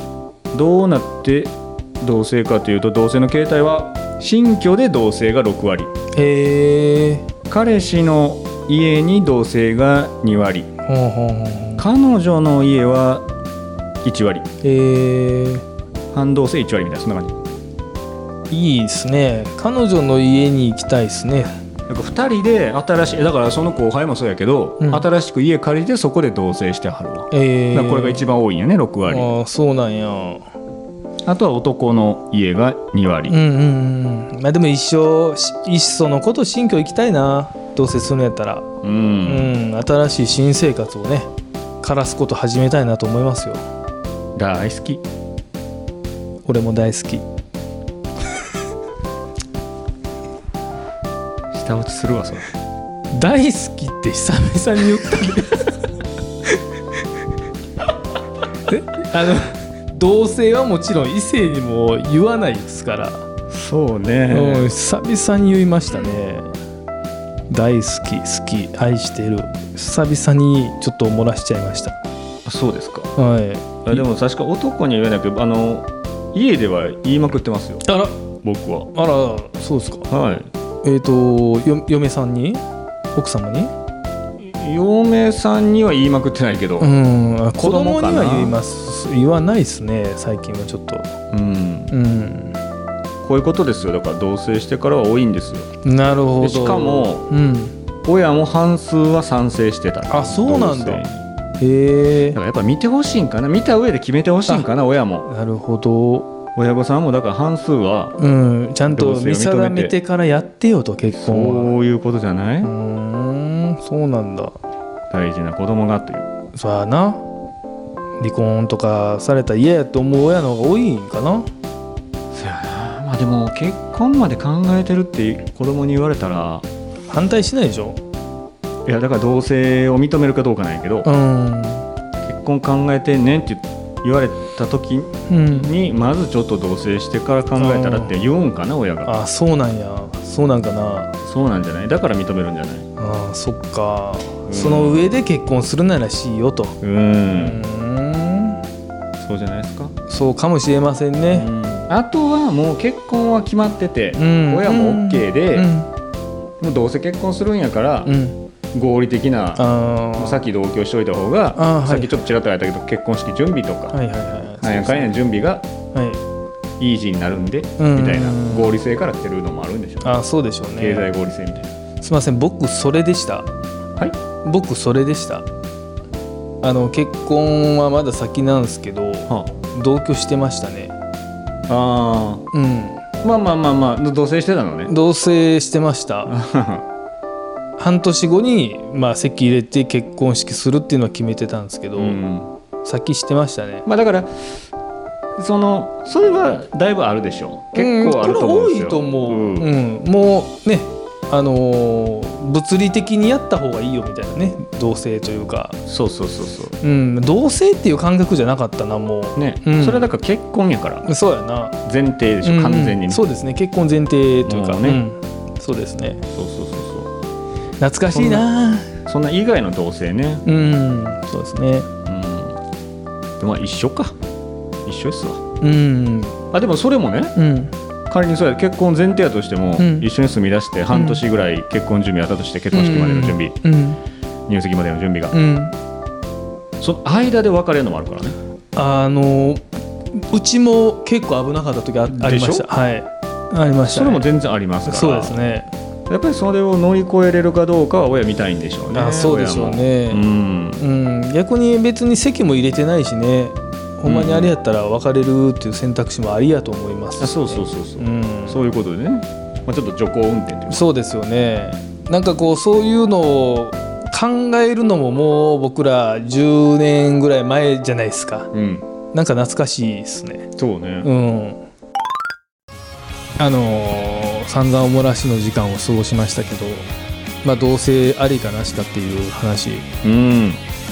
どうなって同性かというと同性の形態は新居で同性が6割へえ彼氏の家に同性が2割ほうほうほうほう彼女の家は1割えー、半同性1割みたいなそんな感いいですね彼女の家に行きたいですねじなんか2人で新しいだからその後輩もそうやけど、うん新しく家借りてそこで同棲してはるわ、えだかーらこれが一番多いんやね6あ割ーそうなんやあとは男の家が2うんう割、んうんまあでも一生しいっそのこと新居行きたいなどうせするんやったらうんうん、新しい新生活をね枯らすこと始めたいなと思いますよ大好き俺も大好き下落ちするわそれ大好きって久々に言ったね えあの同性はもちろん異性にも言わないですから、そううん、ね久々に言いましたね大好き好き愛してる久々にちょっと漏らしちゃいましたあそうですかはいいやでも確か男には言えないけどあの家では言いまくってますよあら僕はあらそうですかはいえっ、とよ嫁さんに奥様に嫁さんには言いまくってないけど、ううんん、子供子供かになは言います言わないですね最近はちょっとうんこういうことですよだから同棲してからは多いんですよなるほどでしかもうん親も半数は賛成してたあそうなんだ同棲にへえだからやっぱ見てほしいんかな見た上で決めてほしいんかな親もなるほど親御さんもだから半数はうんちゃん同棲とを認めて見定めてからやってよと結婚はそういうことじゃない、うーんそうなんだ大事な子供がというそうやな離婚とかされたら嫌やと思う親の方が多いんかなそやなまあでも結婚まで考えてるって子供に言われたら反対しないでしょいやだから同性を認めるかどうかなんやけど、うん結婚考えてんねんって言われた時うんにまずちょっと同棲してから考えたらって言うんかな親があそうなんやそうなんかなそうなんじゃないだから認めるんじゃないああそっか、うんその上で結婚するならしいよとううんーんそうじゃないですか、そうかもしれませんね、あとはもう結婚は決まってて、うん親も OK で、うんもうどうせ結婚するんやからう、ん合理的なあさっきき同居しといた方があーはいさっきちょっとちらっとやったけど結婚式準備とか、はいはいはいなんやかんや準備がはいイージーになるんで、うんみたいな合理性からってるのもあるんでしょうね、ああそうでしょう経ね済合理性みたいなすいません僕それでしたはい僕それでしたあの結婚はまだ先なんですけど同居してましたねあーうんまあまあまあまあ同棲してたのね同棲して ました半年後に、まあ、籍入れて結婚式するっていうのは決めてたんですけど、うん先してましたねまあだからそのそれはだいぶあるでしょう結構あると思うんですよ、これ多いと思う、んうんもうねあのー物理的にやった方がいいよみたいなね同性というか、そうそうそうそうん、同性っていう感覚じゃなかったなもうね、うんそれはだから結婚やからうそうやな前提でしょ、うん完全にねそうですね結婚前提というかもうねうんそうですねそうそうそうそ懐かしいなうそんな以外の同棲ねうんそうですうねんまあ一緒か一緒ですわうんあでもそれもねうん仮にそうや結婚前提やとしても、うん一緒に住み出して半年ぐらい結婚準備あったとして結婚式までの準備、うん入籍までの準備が、うんその間で別れるのもあるからねあのーうちも結構危なかった時あありまでししたょはいありましたそね、れも全然ありますからそうですねやっぱりそれを乗り越えれるかどうかは親見たいんでしょうねあそうでしょうね親もうんうん、逆に別に席も入れてないしねほんまにあれやったら別れるっていう選択肢もありやと思いますしね、あそうそうそうそう、うんそういうことでね、まあ、ちょっと徐行運転というかそうですよねなんかこうそういうのを考えるのももう僕ら10年ぐらい前じゃないですかうんなんか懐かしいですねそうね、うんあのー散々おもらしの時間を過ごしましたけどまあ同性ありかなしかっていう話うん、